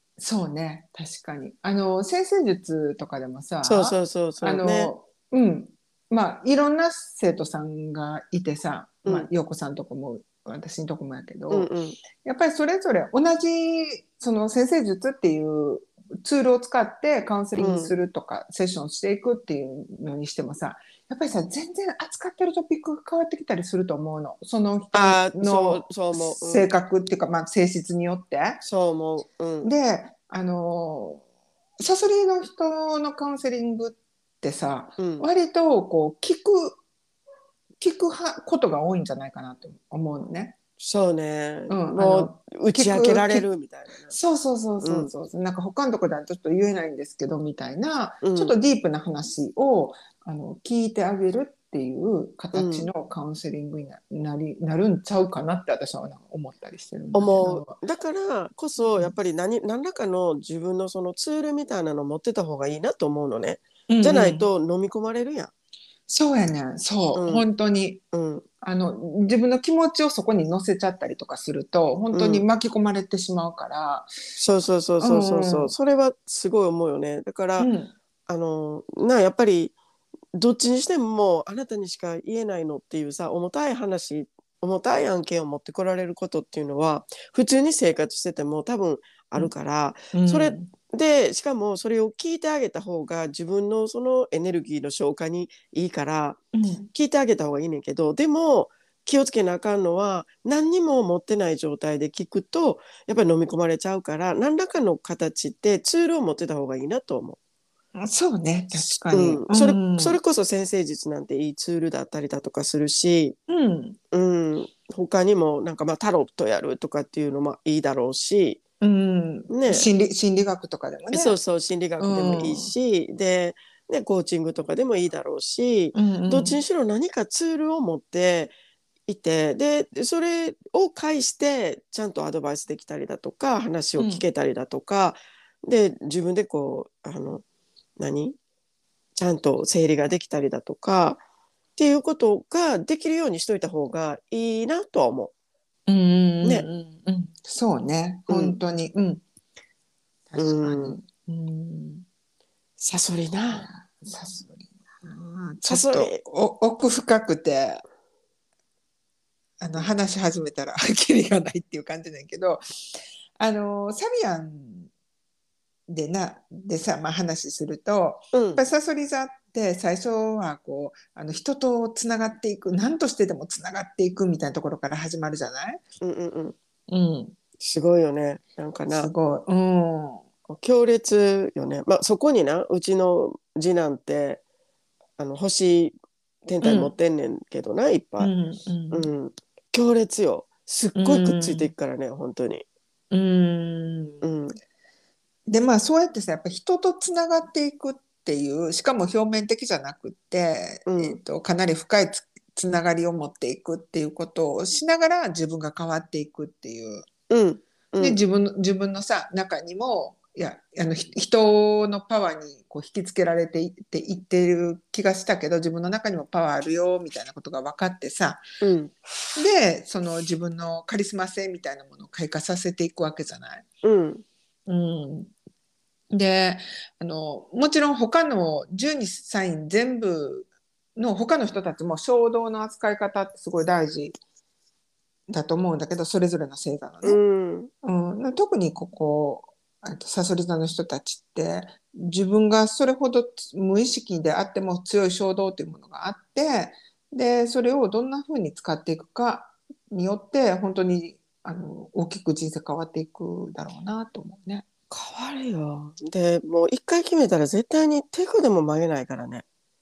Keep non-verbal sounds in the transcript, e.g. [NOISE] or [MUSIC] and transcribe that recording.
そうね。確かに。あの先生術とかでもさそうそうそうそうあの、ね。うん。まあいろんな生徒さんがいてさ、まあうん、陽子さんとこも私のとこもやけど、うんうん。やっぱりそれぞれ同じその先生術っていうツールを使ってカウンセリングするとか、セッションしていくっていうのにしてもさやっぱりさ全然扱ってるトピックが変わってきたりすると思うの。その人の性格っていうか、まあ、性質によって。そう思う。うん。であのサソリの人のカウンセリングってさうん。割とこう聞く聞くはことが多いんじゃないかなと思うのね。そうね、うんあものう打ち明けられるみたいな。そうそうそうそうそう、なんか他のところではちょっと言えないんですけどみたいな、うん。ちょっとディープな話をあの聞いてあげるっていう形のカウンセリングにななりなるんちゃうかなって私は思ったりしてる思う。だからこそやっぱり何何らかの自分のそのツールみたいなの持ってた方がいいなと思うのね、うんうん。じゃないと飲み込まれるやそうやねん。そう、うん。本当に。ん、うん、あの自分の気持ちをそこに乗せちゃったりとかすると本当に巻き込まれてしまうから、そうそうそうそうそうそう、うん。それはすごい思うよね。だから、うん。あのなやっぱりどっちにしてももうあなたにしか言えないのっていうさ重たい話重たい案件を持ってこられることっていうのは普通に生活してても多分あるから、それでしかもそれを聞いてあげた方が自分のそのエネルギーの消化にいいからうん。聞いてあげた方がいいねんけどでも気をつけなあかんのは何にも持ってない状態で聞くとやっぱり飲み込まれちゃうから何らかの形ってツールを持ってた方がいいなと思そうね確う。かに、うん、それうん。それこそ先生術なんていいツールだったりだとかするし、うん。うん、他にもなんかまあタロットやるとかっていうのもいいだろうし、うん。ね。心理心理学とかでもね。そうそう心理学でもいいし、で、ね、コーチングとかでもいいだろうし、うんうん。どっちにしろ何かツールを持っていてでそれを介してちゃんとアドバイスできたりだとか話を聞けたりだとか、で自分でこうあの何？ちゃんと整理ができたりだとかっていうことができるようにしといた方がいいなとは思う。んうんうんねうん。うん。そうね。うん。本当に。うん、確かうに。うん。う。サソリな。さすがにな。ちょっとお奥深くてあの話し始めたら [LAUGHS] キリがないっていう感じだけどあのサビアンでなでさ、まあ、話するとうん。やっぱりサソリ座って最初はこうあの人とつながっていく何としてでもつながっていくみたいなところから始まるじゃない、うんうんうん。うん、すごいよね。なんかなす。ごい。うん強烈よね。まあそこになうちの次男ってあの星天体持ってんねんけどな、いっぱい。うんうん、強烈よ。すっごいくっついていくからね、本当に。うんうん、でまあそうやってさやっぱ人とつながっていくっていうしかも表面的じゃなくって、うん。えー、とかなり深いつつながりを持っていくっていうことをしながら自分が変わっていくっていう。うん、うん、で自分の自分のさ中にもいやあのひ人のパワーにこう引きつけられていっていってる気がしたけど自分の中にもパワーあるよみたいなことが分かってさうん、でその自分のカリスマ性みたいなものを開花させていくわけじゃない。うん、うん、であのもちろん他の12サイン全部の他の人たちも衝動の扱い方ってすごい大事だと思うんだけどそれぞれの星座のね。うん、うん、特にここあとサソリ座の人たちって自分がそれほど無意識であっても強い衝動というものがあってでそれをどんな風に使っていくかによって本当にあの大きく人生変わっていくだろうなと思うね。変わるよ。で、もう一回決めたら絶対に手首でも曲げないからね。